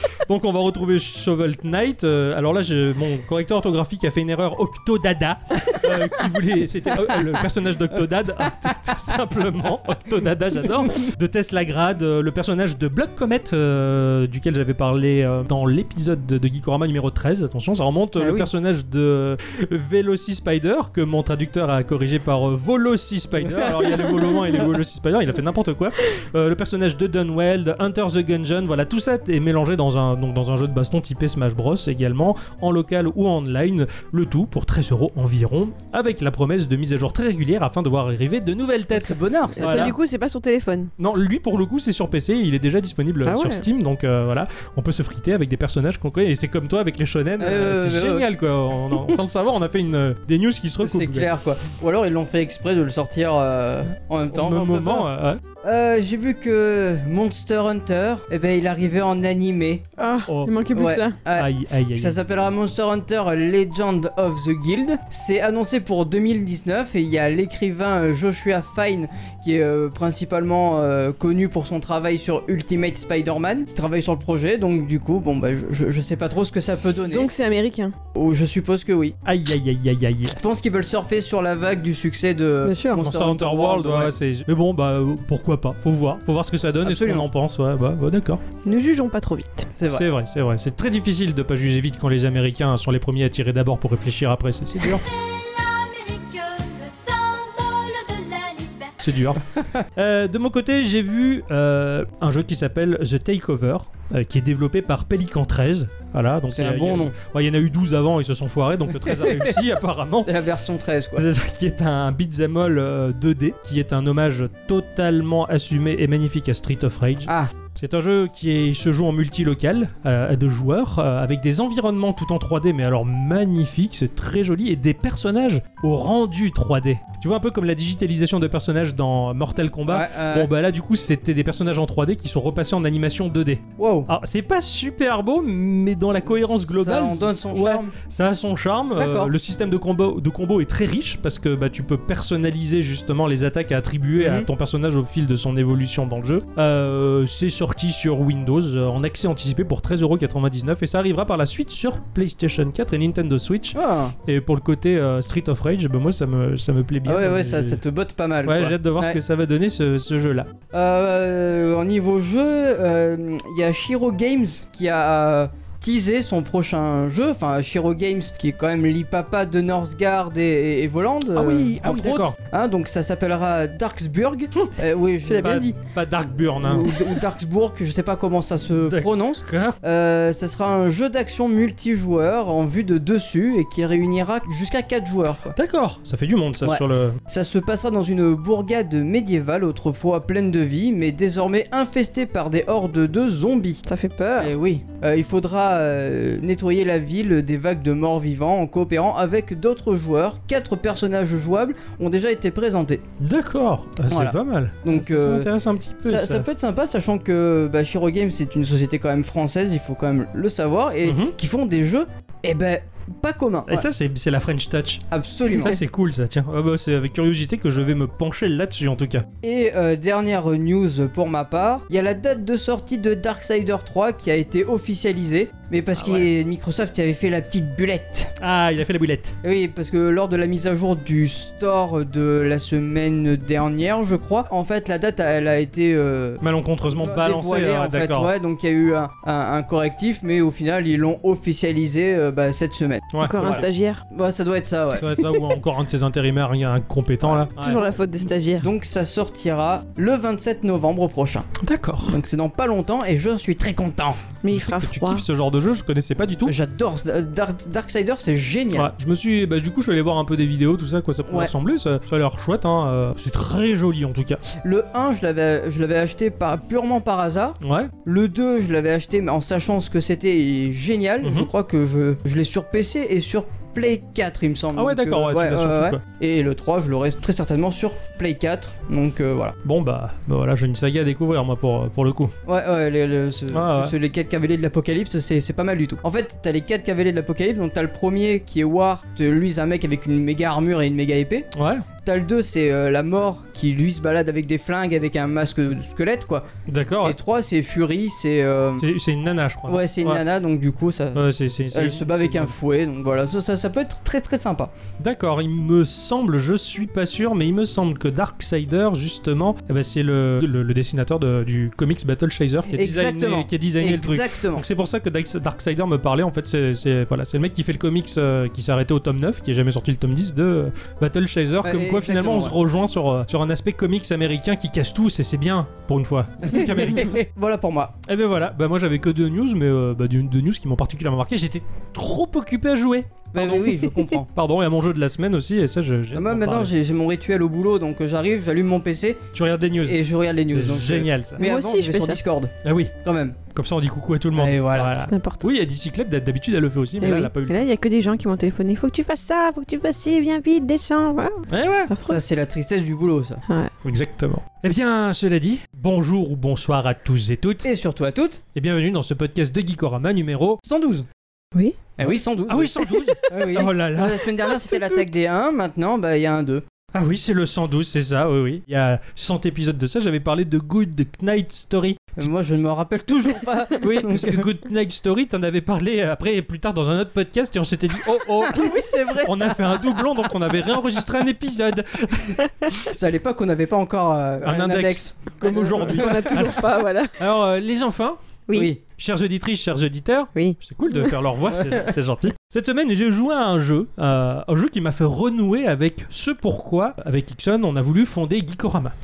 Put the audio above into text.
donc on va retrouver Shovel Knight. euh, alors là, j'ai- mon correcteur orthographique a fait une erreur octodada. euh, qui voulait. C'était euh, le personnage d'Octodad, hein, tout, tout simplement. Octodada, j'adore. De Tess Lagrade, euh, le personnage de Blood Comet, euh, duquel j'avais parlé euh, dans l'épisode de, de Geekorama numéro 13. Attention, ça remonte. euh, Ah le oui. personnage de Veloci Spider, que mon traducteur a corrigé par euh, Voloci Spider. Alors il y a les Volovent et les Voloci Spider, il a fait n'importe quoi. Euh, le personnage de Dunwell, de Hunter the Gungeon, voilà, tout ça est mélangé dans un, donc dans un jeu de baston typé Smash Bros également, en local ou en online, le tout pour 13 euros environ, avec la promesse de mise à jour très régulière afin de voir arriver de nouvelles têtes. C'est bonheur, ça. Ça, Voilà. du coup, c'est pas sur téléphone. Non, lui pour le coup c'est sur PC, il est déjà disponible Ah sur ouais. Steam, donc euh, voilà, on peut se friter avec des personnages qu'on connaît, et c'est comme toi avec les shonen, Euh, euh, c'est ouais, ouais. génial quoi, On- on- sans le savoir on a fait une, euh, des news qui se recoupent. C'est clair quoi. Ou alors ils l'ont fait exprès de le sortir euh, en même temps. Au même On peut moment, pas. euh, ouais. Euh, j'ai vu que Monster Hunter, eh ben il arrivait en animé. Ah, Oh. il manquait plus Ouais. que ça. Ah, aïe aïe aïe. Ça s'appellera Monster Hunter Legend of the Guild. C'est annoncé pour 2019 et il y a l'écrivain euh, Joshua Fine qui est euh, principalement euh, connu pour son travail sur Ultimate Spider-Man qui travaille sur le projet. Donc du coup, bon bah je, je- je sais pas trop ce que ça peut donner. Donc c'est américain, Oh, je suppose que oui. Aïe aïe aïe aïe aïe. Je pense qu'ils veulent surfer sur la vague du succès de bien sûr. Monster Hunter World, ouais, c'est- Mais bon, bah euh, pourquoi pas Faut voir, faut voir ce que ça donne et ce Absolument. qu'on en pense. Ouais, bah, bah, d'accord. Ne jugeons pas trop vite. C'est vrai. C'est vrai, c'est vrai. C'est très difficile de pas juger vite quand les Américains sont les premiers à tirer d'abord pour réfléchir après. C'est c'est dur. Amérique, le symbole de la liberté. C'est dur. Euh, de mon côté, j'ai vu euh, un jeu qui s'appelle The Takeover, euh, qui est développé par Pelican 13. Voilà, donc C'est il y a- un bon il y a- nom. Ouais, Il y en a eu 12 avant, ils se sont foirés, donc le 13 a réussi apparemment. C'est la version 13 quoi. C'est ça qui est un beat'em all euh, 2D, qui est un hommage totalement assumé et magnifique à Street of Rage. Ah. C'est un jeu qui est- se joue en multilocal euh, à deux joueurs, euh, avec des environnements tout en 3D, mais alors magnifique, c'est très joli, et des personnages au rendu 3D. Tu vois un peu comme la digitalisation de personnages dans Mortal Kombat. Ouais, euh, Bon bah là du coup c'était des personnages en 3D qui sont repassés en animation 2D. wow. Alors c'est pas super beau mais dans la cohérence globale Ça en donne son ouais, charme. ça a son charme. D'accord. Euh, le système de combo, de combo est très riche parce que bah, tu peux personnaliser justement les attaques à attribuer à Mhm. ton personnage au fil de son évolution dans le jeu. Euh, c'est sorti sur Windows euh, en accès anticipé pour 13,99€ et ça arrivera par la suite sur PlayStation 4 et Nintendo Switch. Ah. Et pour le côté euh, Street of Rage, bah, moi ça me, ça me plaît bien. Ah ouais, Donc, ouais, ça, j'ai- ça te botte pas mal. Ouais, quoi. j'ai hâte de voir ce Ouais. que ça va donner ce, ce jeu-là. Euh, en niveau jeu, euh, il y a Shiro Games qui a euh, teasé son prochain jeu. Enfin, Shiro Games qui est quand même l'ipapa de Northgard et, et, et Voland. Ah oui, euh, ah oui, entre autres. d'accord. Hum, Hein, donc ça s'appellera Darksburg. Euh, oui, je Tu l'as Pas, bien dit. pas Darkburn, hein. ou, ou Darksburg, je sais pas comment ça se D'accord. prononce. Euh, ça sera un jeu d'action multijoueur en vue de dessus et qui réunira jusqu'à 4 joueurs. quoi. D'accord, ça fait du monde ça Ouais. sur le. Ça se passera dans une bourgade médiévale autrefois pleine de vie, mais désormais infestée par des hordes de zombies. Ça fait Ah. peur. Eh oui, Euh, il faudra euh, nettoyer la ville des vagues de morts vivants en coopérant avec d'autres joueurs. Quatre personnages jouables ont déjà été présentés. D'accord, Ah, c'est Voilà. pas mal. Donc Ah, ça, ça euh, m'intéresse un petit peu. ça, Ça, ça peut être sympa, sachant que bah, Shiro Games c'est une société quand même française, il faut quand même le savoir, et Mhm. qui font des jeux, eh ben, pas communs. Et ça, c'est c'est la French Touch. Ouais, absolument. Ça, c'est cool, ça. Tiens, Ah bah, c'est avec curiosité que je vais me pencher là-dessus en tout cas. Et euh, dernière news pour ma part, il y a la date de sortie de Darksider 3 qui a été officialisée, mais parce Ah que Microsoft y avait fait la petite bulette. Ah, il a fait la boulette. Et Oui, parce que lors de la mise à jour du store de la semaine dernière, je crois, en fait la date elle a été euh, Malencontreusement balancé, dévoilée, ah, en fait, d'accord. ouais, donc il y a eu un, un- un correctif, mais au final ils l'ont officialisé euh, bah, cette semaine. Ouais, Encore un voilà. stagiaire. Bah, ça doit être ça, ouais. Ça, ça, ou encore un de ces intérimaires il y a un compétent là. Ouais. Toujours la faute des stagiaires. Donc ça sortira le 27 novembre prochain. D'accord. Donc c'est dans pas longtemps et je suis très content. Mais il Je sais fera que tu froid. kiffes ce genre de jeu, je connaissais pas du tout. J'adore euh, Dark, Darksider, c'est génial. Ouais, je me suis, bah, du coup, je suis allé voir un peu des vidéos, tout ça, quoi, ça pouvait Ouais. ressembler, ça, ça a l'air chouette, hein. euh, c'est très joli en tout cas. Le 1, je l'avais, je l'avais acheté par, purement par hasard. Ouais. Le 2, je l'avais acheté mais en sachant ce que c'était il est génial. Mhm. Je crois que je, je l'ai sur PC et sur Play 4, il me semble. Ah ouais, Donc, d'accord, euh, ouais, tu l'as surtout, quoi. Et le 3, je l'aurai très certainement sur Play 4. Donc euh, voilà. Bon bah, bah voilà, j'ai une saga à découvrir moi pour, euh, pour le coup. Ouais, ouais, les, les- ce- Ah ouais. ce- les 4 cavaliers de l'Apocalypse, c'est c'est pas mal du tout. En fait, t'as les 4 cavaliers de l'Apocalypse, donc t'as le premier qui est War, t'es- lui, c'est un mec avec une méga armure et une méga épée. Ouais. T'as le 2, c'est euh, la mort qui lui se balade avec des flingues, avec un masque de squelette quoi. D'accord. Et 3 c'est Fury, c'est... euh, C'est c'est une nana, je crois. Ouais c'est une nana donc du coup ça... Ouais, c'est- c'est- c'est- Elle se bat avec c'est- un fouet, donc voilà, ça, ça, ça peut être très très sympa. D'accord, il me semble, je suis pas sûr, mais il me semble que Darksider, justement, eh ben, c'est le, le- le dessinateur de- du comics Battle Chaser qui a designé, Exactement. qui a designé le truc. Exactement. Donc c'est pour ça que Darks- Darksider me parlait, en fait, c'est c'est- voilà, c'est le mec qui fait le comics euh, qui s'est arrêté au tome 9, qui est jamais sorti le tome 10 de euh, Battle Chaser, comme Ouais, quoi exactement, finalement on se ouais. rejoint sur, euh, sur un aspect comics américain qui casse tous, et c'est bien, pour une fois. Le comic américain. voilà pour moi. et ben voilà, bah moi j'avais que deux news, mais euh, bah, deux deux news qui m'ont particulièrement marqué, j'étais trop occupé à jouer. Bah, Pardon. oui, je comprends. Pardon, et à mon jeu de la semaine aussi, et ça, je. j'ai- Ah, Moi on maintenant parlait. j'ai j'ai mon rituel au boulot, donc euh, j'arrive, j'allume mon PC Tu regardes des news. et je regarde les news. Donc, euh, Génial ça. Mais Moi avant, aussi, je vais fais sur ça. Discord, Ah oui, quand même. comme ça on dit coucou à tout le monde. Et voilà. C'est important. Oui, à bicyclette d'habitude elle le fait aussi, mais Eh là oui. elle a pas eu Et le là, il y a que des gens qui m'ont téléphoné. Faut que tu fasses ça, faut que tu fasses ci, viens vite, descends. Voilà. temps. Eh ouais, Affreux. Ça, c'est la tristesse du boulot, ça. exactement. Eh bien, cela dit, bonjour ou bonsoir à tous et toutes, Et surtout à toutes, et bienvenue dans ce podcast de Geekorama numéro. 112. Oui. Eh oui, 112. Ah oui, 112 Ah oui. Oh là là La semaine dernière, c'était l'attaque des 1, maintenant, bah, il y a un 2. Ah oui, c'est le 112, c'est ça, oui, oui. Il y a 100 épisodes de ça, j'avais parlé de Good Night Story. Moi, je ne me rappelle toujours pas. Oui, Donc, parce que Good Night Story, t'en avais parlé après, plus tard dans un autre podcast, et on s'était dit, oh oh oui, c'est vrai. On ça. a fait un doublon, donc on avait réenregistré un épisode. C'est à l'époque qu'on n'avait pas encore euh, Un index, comme aujourd'hui. On a toujours pas, voilà. Alors, euh, les enfants, Oui. Oui. chers auditrices, chers auditeurs, Oui. c'est cool de faire leur voix, c'est c'est gentil. Cette semaine, j'ai joué à un jeu, euh, un jeu qui m'a fait renouer avec ce pourquoi, avec Ixon, on a voulu fonder Geekorama.